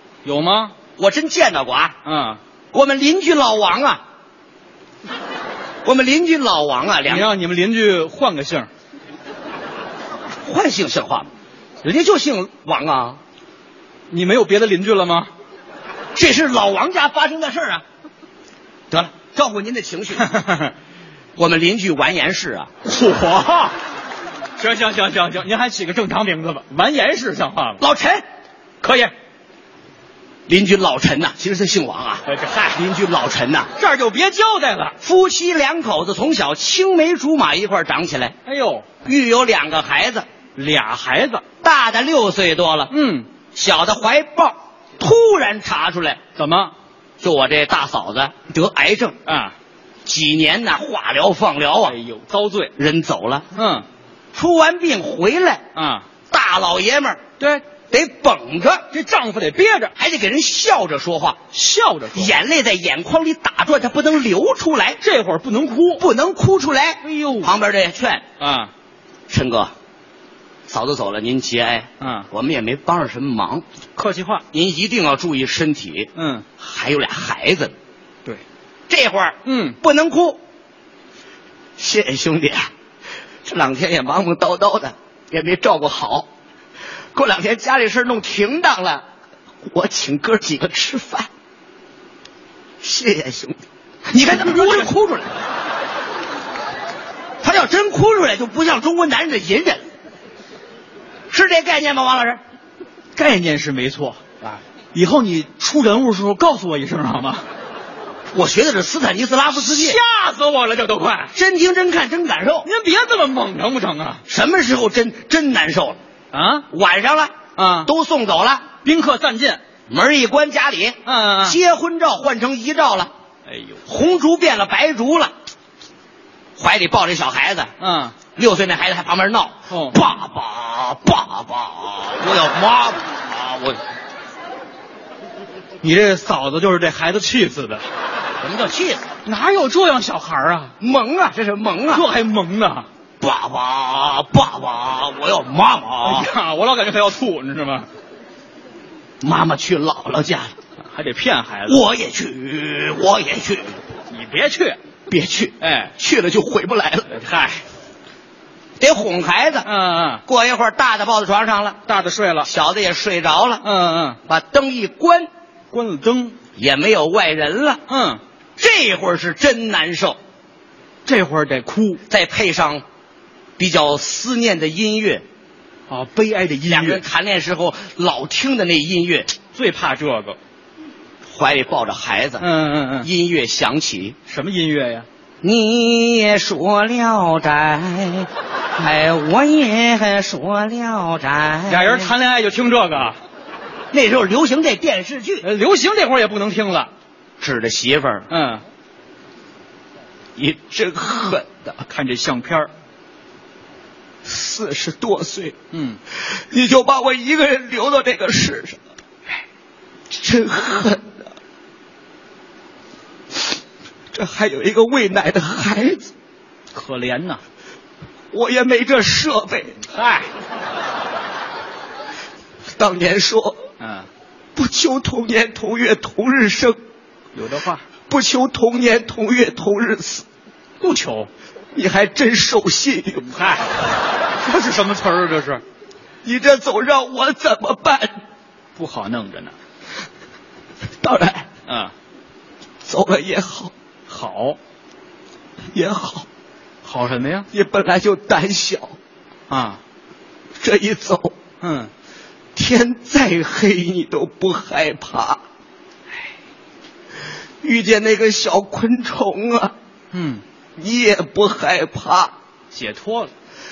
有吗？我真见到过啊。嗯，我们邻居老王啊，我们邻居老王啊，两你个让你们邻居换个姓儿，换姓像话吗？人家就姓王啊，你没有别的邻居了吗？这是老王家发生的事儿啊。得了，照顾您的 情绪。我们邻居完颜氏啊，我，行行行行行，您还起个正常名字吧，完颜氏像话吗？老陈，可以，邻居老陈呐、其实他姓王啊。哎这嗨邻居老陈呐、这儿就别交代了。夫妻两口子从小青梅竹马一块儿长起来，哎呦，育有两个孩子，俩孩子，大的六岁多了，嗯，小的怀抱突然查出来，怎么就我这大嫂子得癌症，啊？几年呐化疗放疗啊哎，呦，遭罪，人走了，嗯出完病回来，啊，大老爷们儿对，得绷着，这丈夫得憋着，还得给人笑着说话，笑着说，眼泪在眼眶里打转，他不能流出来，这会儿不能哭不能哭出来。哎呦旁边这劝啊陈哥，嫂子走了，您节哀，嗯我们也没帮上什么忙，客气话，您一定要注意身体，嗯，还有俩孩子呢，对，这会儿嗯，不能哭。谢谢兄弟，啊这两天也忙忙叨叨的，也没照顾好。过两天家里事儿弄停当了，我请哥几个吃饭。谢谢兄弟，你看他不会哭出来，他要真哭出来，就不像中国男人的隐忍，是这概念吗？王老师，概念是没错啊。以后你出人物的时候告诉我一声好吗？我学的是斯坦尼斯拉夫斯基，吓死我了，这都快！真听真看真感受，您别这么猛成不成啊？什么时候真真难受了？啊晚上了。啊，都送走了，宾客散尽，门一关家里，嗯嗯嗯结婚照换成遗照了，哎呦，红烛变了白烛了，怀里抱着小孩子，嗯，六岁那孩子还旁边闹，哦爸爸爸爸，我要妈妈，我你这嫂子就是这孩子气死的，什么叫气死？哪有这样小孩啊？萌啊，这是萌啊！这还萌呢！爸爸爸爸，我要妈妈哎，呀，我老感觉他要吐，你知道吗？妈妈去姥姥家了，还得骗孩子，我也去，我也去，你别去，别去，哎，去了就回不来了，嗨，得哄孩子。嗯嗯，过一会儿，大的抱在床上了。大的睡了，小子也睡着了，嗯把灯一关，嗯，关了灯，也没有外人了。嗯，这会儿是真难受，这会儿得哭再配上比较思念的音乐，啊，悲哀的音两个人谈恋爱时候老听的那音乐，最怕这个，怀里抱着孩子，嗯嗯嗯，音乐响起，什么音乐呀？你也说聊斋，哎，我也说聊斋。俩人，谈恋爱就听这个，那时候流行这电视剧，呃哎流行这会儿也不能听了，指着媳妇儿，嗯，你真狠的，看这相片儿四十多岁嗯，你就把我一个人留到这个世上，哎真狠啊！这还有一个喂奶的孩子，可怜呐，我也没这设备。嗨，当年说嗯，不求同年同月同日生，有的话不求同年同月同日死，不求，你还真守信用。嗨， 这是什么词儿啊？这是你这总让我怎么办？不好弄着呢，当然，嗯，走了也好，好，也好，好什么呀？你本来就胆小，啊，这一走。嗯，天再黑你都不害怕。遇见那个小昆虫啊，嗯，你也不害怕。解脱了，